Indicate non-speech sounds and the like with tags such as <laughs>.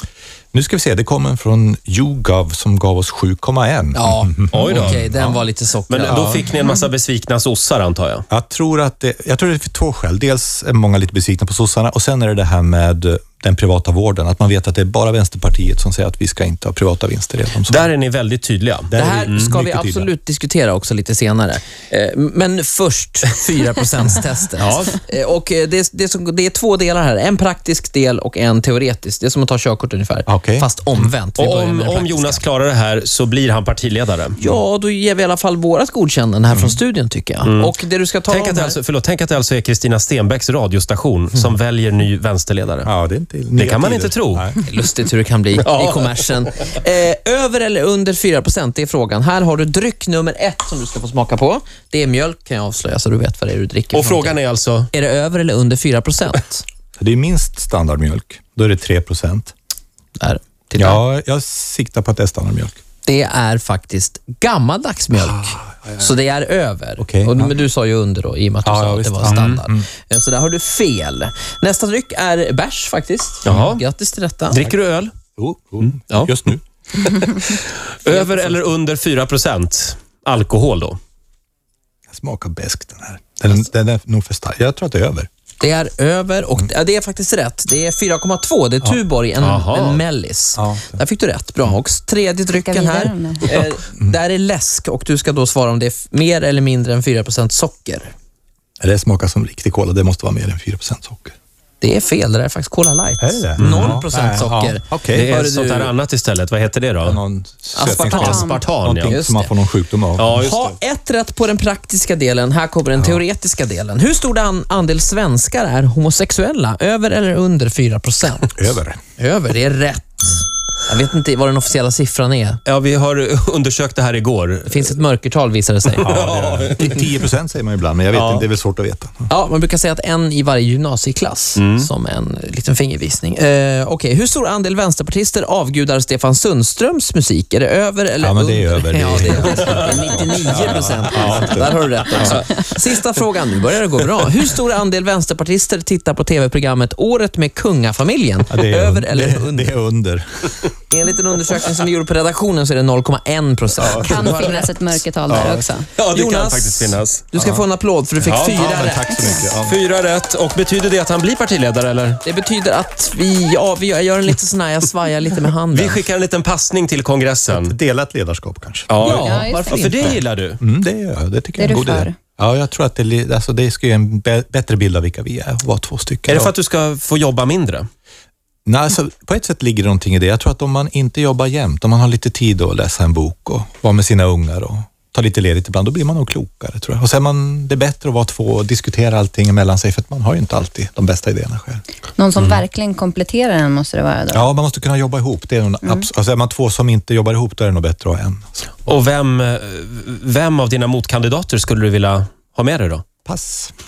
Nu ska vi se, det kom en från YouGov som gav oss 7,1. Ja, Mm. Oj då. okej, den var lite sockrad. Men då fick ni en massa besvikna sossar, antar jag. Jag tror att det, jag tror det är två skäl. Dels är många lite besvikna på sossarna och sen är det det här med den privata vården. Att man vet att det är bara Vänsterpartiet som säger att vi ska inte ha privata vinster. redan. Så- Där är ni väldigt tydliga. där det är vi Mm, här ska vi mycket absolut tydliga. diskutera också lite senare. Eh, <laughs> Men först 4 testet Ja. Och eh, det, är- det, är som, det är två delar här. En praktisk del och en teoretisk. Det är som att ta körkort ungefär, Okej. fast omvänt. Vi Och börjar om, med det om praktiska. Jonas klarar det här så blir han partiledare. Ja, då ger vi i alla fall vårat godkännande här från studion, tycker jag. Och det du ska ta Mm. Tänk om att, det här... alltså, förlåt, tänk att det alltså är Kristina Stenbecks radiostation som väljer ny vänsterledare. Ja, det är inte Det kan man inte tro. Nej. Lustigt hur det kan bli i kommersen. Eh, över eller under 4 det är frågan. Här har du dryck nummer ett som du ska få smaka på. Det är mjölk kan jag avslöja, så du vet vad det är du dricker. Och för frågan är alltså? någonting. är det över eller under 4 procent? Det är minst standardmjölk. Då är det 3 procent. Där. Titta. Ja, jag siktar på att det är standardmjölk. Det är faktiskt gammaldags mjölk. Ah, Så det är över. Okej, och, ja. Men du sa ju under då, i och med att du Ja, sa ja, att visst. Mm, det var Ja. standard. Eh, Så där har du fel. Nästa dryck är bärs faktiskt. Jaha. Grattis till detta. Dricker du öl? Jo, jo Ja. Mm. just nu. Över eller under 4 procent alkohol då? Den smakar bäst den här. Den, den är nog för stark. Jag tror att det är över. Det är över och Mm. ja, det är faktiskt rätt. Det är 4,2. Det är Tuborg, en, Jaha. en mellis. Ja. Mm. Där fick du rätt. Bra. Och tredje drycken vidare här. om Eh, där är läsk och du ska då svara om det är f- mer eller mindre än 4 socker. Det smakar som riktig cola. Det måste vara mer än 4 procent socker. Det är fel. Det där är faktiskt Cola Light. Är det? 0 Mm. socker. Ja, okej. Det är Hörru sånt du. där annat istället. Vad heter det då? Någon Aspartam. sötningsgas. Aspartam, ja. Någonting Just som man det. får någon sjukdom av. Ja, just Ha det. ett rätt på den praktiska delen. Här kommer den teoretiska delen. Hur stor an- andel svenskar är homosexuella? Över eller under 4 Över. Över, det är rätt. Jag vet inte vad den officiella siffran är. Ja, vi har <laughs> undersökt det här igår. Det finns ett mörkertal visar det sig. Ja, det är- 10 procent säger man ibland, men jag vet Ja. inte. Det är väl svårt att veta. Ja, man brukar säga att en i varje gymnasieklass, Mm. som en liten fingervisning. Eh, Okej, hur stor andel vänsterpartister avgudar Stefan Sundströms musik? Är det över eller Ja, men det är under? över. Det är- Ja, det är <laughs> 99 procent. Där har du rätt också. Sista frågan, nu börjar det gå bra. Hur stor andel vänsterpartister tittar på tv-programmet Året med kungafamiljen? Ja, det är över un- eller det, under? Det är under. Enligt en undersökning som vi gjorde på redaktionen så är det 0,1 procent. kan finnas ett mörkertal där också. Ja, det kan Jonas, faktiskt finnas. Du ska få en applåd för du fick Ja, fyra ja, men rätt. tack så mycket. Ja. Fyra rätt. Och betyder det att han blir partiledare eller? Det betyder att vi, ja, vi jag gör en lite sån här, jag svajar lite med handen. Vi skickar en liten passning till kongressen. Delat ledarskap kanske. Ja, Ja, Ja, just varför ja för inte? det gillar du. Mm, det gör jag. Det tycker Det är jag är en du god idé. för. Ja, jag tror att det, li- alltså, det ska ge en bä- bättre bild av vilka vi är och vara två stycken. Är det för att du ska få jobba mindre? Nej, alltså, på ett sätt ligger det någonting i det. Jag tror att om man inte jobbar jämt, om man har lite tid att läsa en bok och vara med sina ungar och ta lite ledigt ibland, då blir man nog klokare tror jag. Och sen är man, det är bättre att vara två och diskutera allting emellan sig, för att man har ju inte alltid de bästa idéerna själv. Någon som verkligen kompletterar en måste det vara då. Ja, man måste kunna jobba ihop. Det är, nog, abs- alltså, är man två som inte jobbar ihop, då är det nog bättre att ha en. Så, Och vem, eh, vem av dina motkandidater skulle du vilja ha med dig då? pass.